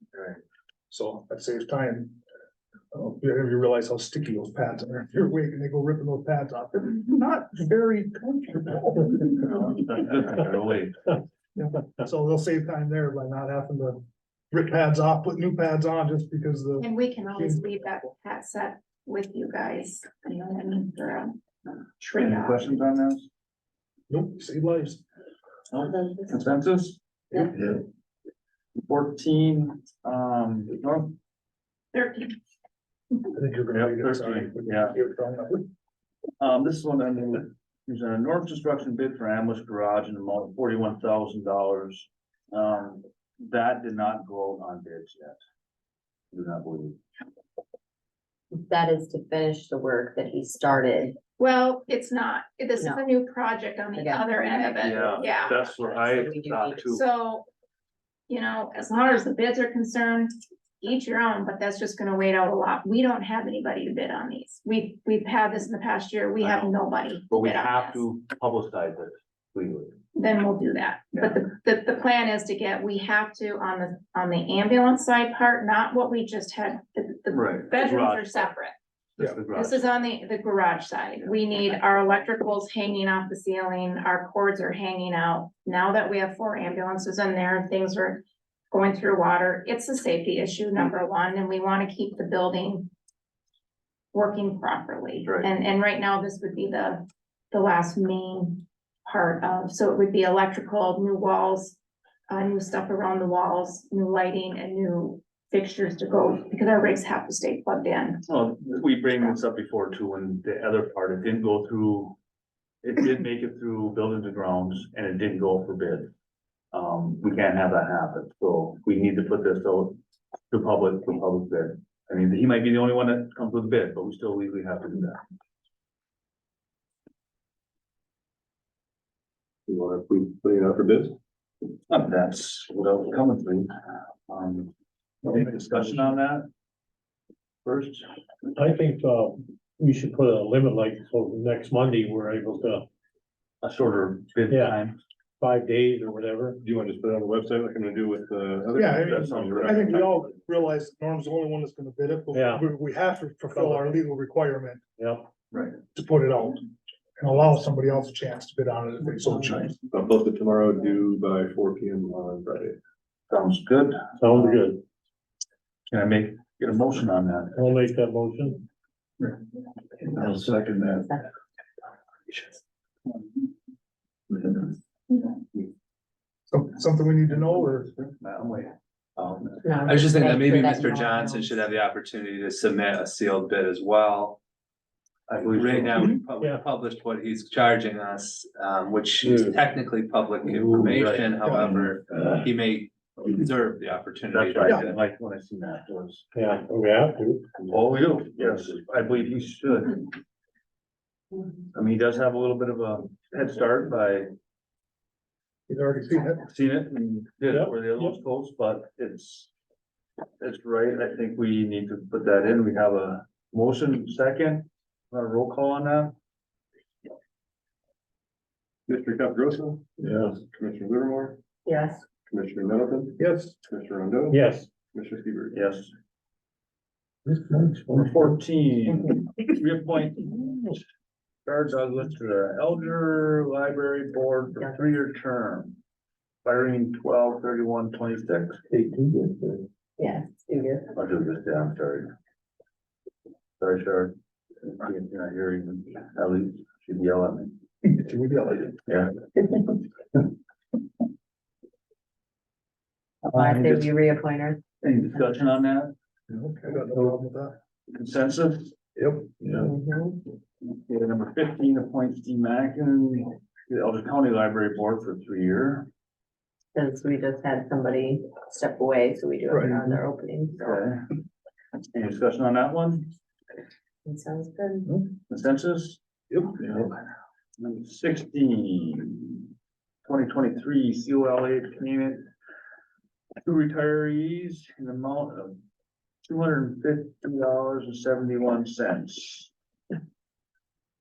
Right. So that saves time. Uh, you know, you realize how sticky those pads are. If you're waiting, they go ripping those pads off. They're not very comfortable. Really, So they'll save time there by not having to rip pads off, put new pads on just because the, And we can always leave that hat set with you guys and then for a Any trade-off. questions on this? nope, save lives. Consensus? Yeah. Fourteen, um, North Thirteen. I think you're gonna. Yeah, read it, sorry. thirteen, yeah. You're wrong. Um, this is one I'm gonna, there's a North construction bid for ambush garage in the amount of forty-one thousand dollars. Um, that did not go out on bids yet. Do not believe. That is to finish the work that he started. Well, it's not. This is No. a new project on the Yeah. other end of Yeah. it, yeah. That's what I So we do thought need- too. So, you know, as long as the bids are concerned, each your own, but that's just gonna wait out a lot. We don't have anybody to bid on these. We, we've had this in the past year. We I have know. nobody. But we bid on have this. to publicize it clearly. Then we'll do that. But the, the, the plan is to get, we have to on the, on the ambulance side part, not what we just had. The, the Right. bedrooms are Garage, separate. just the garage. This is on the, the garage side. We need our electricals hanging off the ceiling, our cords are hanging out. Now that we have four ambulances in there, things are going through water. It's a safety issue, number one, and we want to keep the building working properly. Right. And, and right now, this would be the, the last main part of, so it would be electrical, new walls, uh, new stuff around the walls, new lighting and new fixtures to go, because our rigs have to stay plugged in. Well, we bring this up before too, and the other part, it didn't go through. It did make it through buildings and grounds and it didn't go for bid. Um, we can't have that happen, so we need to put this out to public, to public bid. I mean, he might be the only one that comes with a bid, but we still legally have to do that. You wanna, we put it out for bids? Um, That's what I was coming through. Um, any discussion on that? First, I think, uh, we should put a limit like, so next Monday, we're able to, a shorter bid Yeah. time. five days or whatever. Do you wanna just put it on the website like I'm gonna do with the other? Yeah, I mean, That sounds right. I think we all realize Norm's the only one that's gonna bid it, Yeah. but we, we have to fulfill our legal requirement Yep, to put it out. And allow somebody else a chance to bid on it if they so choose. I'll post it Uh, tomorrow due by four P M on Friday. Sounds good. sounds good. Can I make, get a motion on that? I'll make that motion. I'll second that. So, something we need to know or? I'm waiting. Um, No, I was just thinking that make maybe sure that Mr. no Johnson one should have the opportunity to submit a sealed bid as well. I believe so. Right now, Mm-hmm. we pub- Yeah. published what he's charging us, um, which Yeah. Mm. is technically public information, however, Uh, he may deserve the opportunity. That's to right, Yeah. I didn't like when I seen that was. Yeah, we have to. Oh, you, yes, I believe he should. I mean, he does have a little bit of a head start by He's already seen it. seeing it and did it Yep, where the other ones goes, but it's. It's right, I think we need to put that in, we have a motion second, want a roll call on that? Mr. Caprosa, Yes. Commissioner Livermore, Yes, Commissioner Middleton, Yes. Commissioner Rondo. Yes. Commissioner Seaver. Yes. This next Number fourteen, Mhm. reappoint Jared Douglas to the uh, Elder Library Board for a three-year term. Firing twelve thirty-one twenty-six. yes, yes. I'll do this, yeah, I'm sorry. Sorry, Jared. You're not hearing, at least she'd yell at me. Should we be able to- Yeah. Why Um, they just- be reappointed? Any discussion on that? Okay, I got no problem with that. Consensus? Yep. Mhm. Okay, number fifteen, appoint Steve Mackin, to the Elder County Library Board for three-year. Since we just had somebody step away, so we do have Right. another opening, so Okay. Any discussion on that one? it sounds good. Consensus? Yep. Number sixteen, twenty twenty-three COLA payment. to retirees in the amount of two hundred and fifty dollars and seventy-one cents.